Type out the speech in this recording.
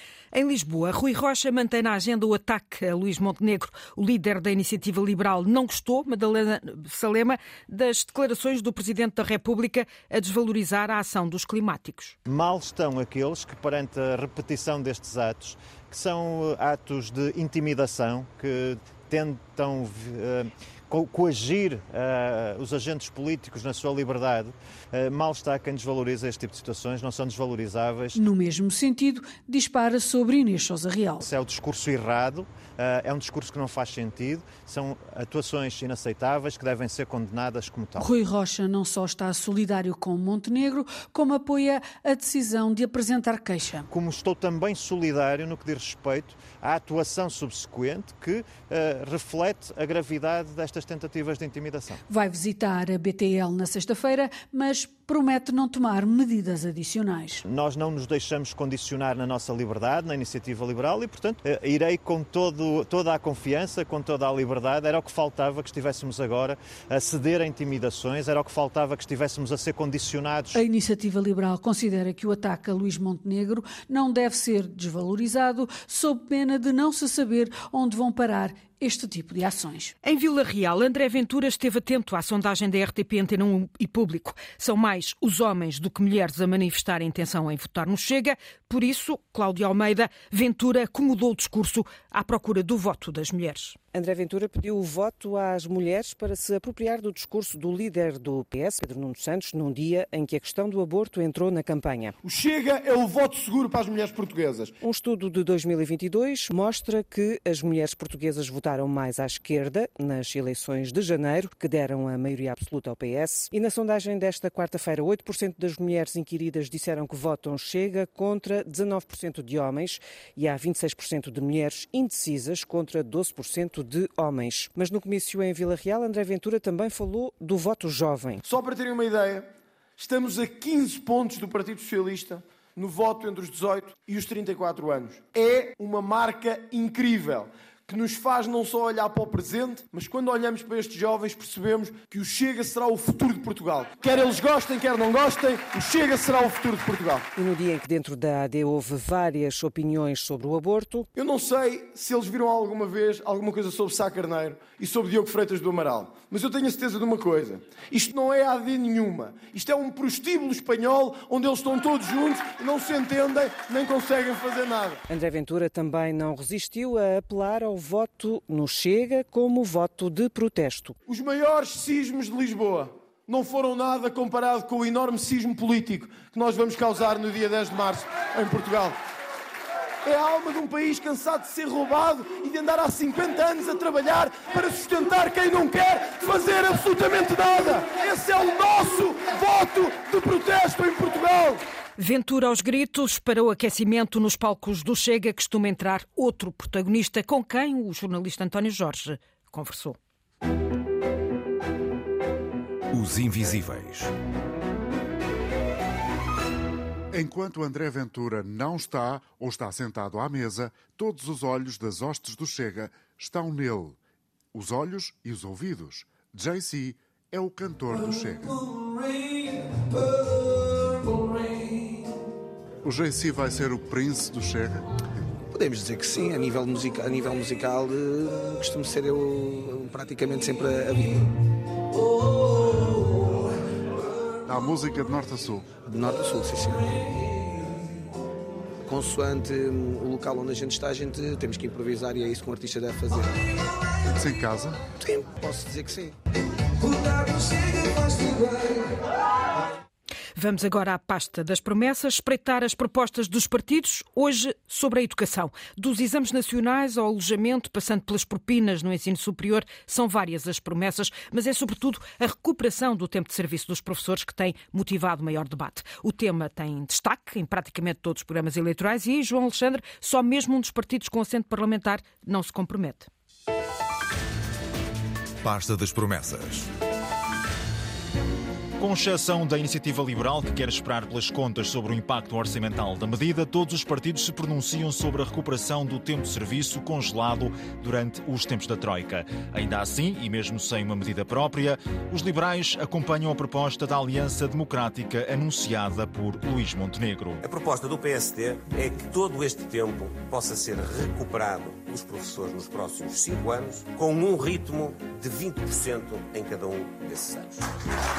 Em Lisboa, Rui Rocha mantém na agenda o ataque a Luís Montenegro. O líder da Iniciativa Liberal não gostou, Madalena Salema, das declarações do Presidente da República a desvalorizar a ação dos climáticos. Mal estão aqueles que, perante a repetição destes atos, que são eh, atos de intimidação, que tentam uh, co coagir uh, os agentes políticos na sua liberdade, uh, mal está quem desvaloriza este tipo de situações, não são desvalorizáveis. No mesmo sentido, dispara sobre Inês Sousa Real. Isso é o discurso errado, uh, é um discurso que não faz sentido, são atuações inaceitáveis que devem ser condenadas como tal. Rui Rocha não só está solidário com Montenegro, como apoia a decisão de apresentar queixa. Como estou também solidário no que diz respeito à atuação subsequente que reflete a gravidade destas tentativas de intimidação. Vai visitar a BTL na sexta-feira, mas promete não tomar medidas adicionais. Nós não nos deixamos condicionar na nossa liberdade, na iniciativa liberal e, portanto, eh, irei com todo, toda a confiança, com toda a liberdade. Era o que faltava que estivéssemos agora a ceder a intimidações, era o que faltava que estivéssemos a ser condicionados. A iniciativa liberal considera que o ataque a Luís Montenegro não deve ser desvalorizado, sob pena de não se saber onde vão parar este tipo de ações. Em Vila Real, André Ventura esteve atento à sondagem da RTP Antena 1 e Público. São mais os homens do que mulheres a manifestarem intenção em votar no Chega. Por isso, Cláudio Almeida, Ventura acomodou o discurso à procura do voto das mulheres. André Ventura pediu o voto às mulheres para se apropriar do discurso do líder do PS, Pedro Nuno Santos, num dia em que a questão do aborto entrou na campanha. O Chega é o voto seguro para as mulheres portuguesas. Um estudo de 2022 mostra que as mulheres portuguesas votaram mais à esquerda nas eleições de janeiro, que deram a maioria absoluta ao PS. E na sondagem desta quarta-feira, 8% das mulheres inquiridas disseram que votam Chega contra 19% de homens e há 26% de mulheres indecisas contra 12% de homens. Mas no comício em Vila Real, André Ventura também falou do voto jovem. Só para terem uma ideia, estamos a 15 pontos do Partido Socialista no voto entre os 18 e os 34 anos. É uma marca incrível que nos faz não só olhar para o presente, mas quando olhamos para estes jovens percebemos que o Chega será o futuro de Portugal. Quer eles gostem, quer não gostem, o Chega será o futuro de Portugal. E no dia em que dentro da AD houve várias opiniões sobre o aborto... Eu não sei se eles viram alguma vez alguma coisa sobre Sá Carneiro e sobre Diogo Freitas do Amaral, mas eu tenho a certeza de uma coisa. Isto não é AD nenhuma. Isto é um prostíbulo espanhol onde eles estão todos juntos e não se entendem nem conseguem fazer nada. André Ventura também não resistiu a apelar ao voto no Chega como voto de protesto. Os maiores sismos de Lisboa não foram nada comparado com o enorme sismo político que nós vamos causar no dia 10 de março em Portugal. É a alma de um país cansado de ser roubado e de andar há 50 anos a trabalhar para sustentar quem não quer fazer absolutamente nada. Esse é o nosso voto de protesto em Portugal. Ventura aos gritos para o aquecimento nos palcos do Chega costuma entrar outro protagonista com quem o jornalista António Jorge conversou. Os Invisíveis. Enquanto André Ventura não está ou está sentado à mesa, todos os olhos das hostes do Chega estão nele. Os olhos e os ouvidos. JC é o cantor do Chega. O JC vai ser o Prince do Chega? Podemos dizer que sim, a nível, musica, a nível musical uh, costumo ser eu praticamente sempre a vida. Há música de norte a sul? De norte a sul, sim, sim. Consoante o local onde a gente está, a gente temos que improvisar e é isso que um artista deve fazer. Sente-se em casa? Sim, posso dizer que sim. Vamos agora à pasta das promessas, espreitar as propostas dos partidos, hoje sobre a educação. Dos exames nacionais ao alojamento, passando pelas propinas no ensino superior, são várias as promessas, mas é sobretudo a recuperação do tempo de serviço dos professores que tem motivado maior debate. O tema tem destaque em praticamente todos os programas eleitorais e, João Alexandre, só mesmo um dos partidos com assento parlamentar não se compromete. Pasta das promessas. Com exceção da iniciativa liberal, que quer esperar pelas contas sobre o impacto orçamental da medida, todos os partidos se pronunciam sobre a recuperação do tempo de serviço congelado durante os tempos da Troika. Ainda assim, e mesmo sem uma medida própria, os liberais acompanham a proposta da Aliança Democrática anunciada por Luís Montenegro. A proposta do PSD é que todo este tempo possa ser recuperado pelos professores nos próximos cinco anos, com um ritmo de 20% em cada um desses anos.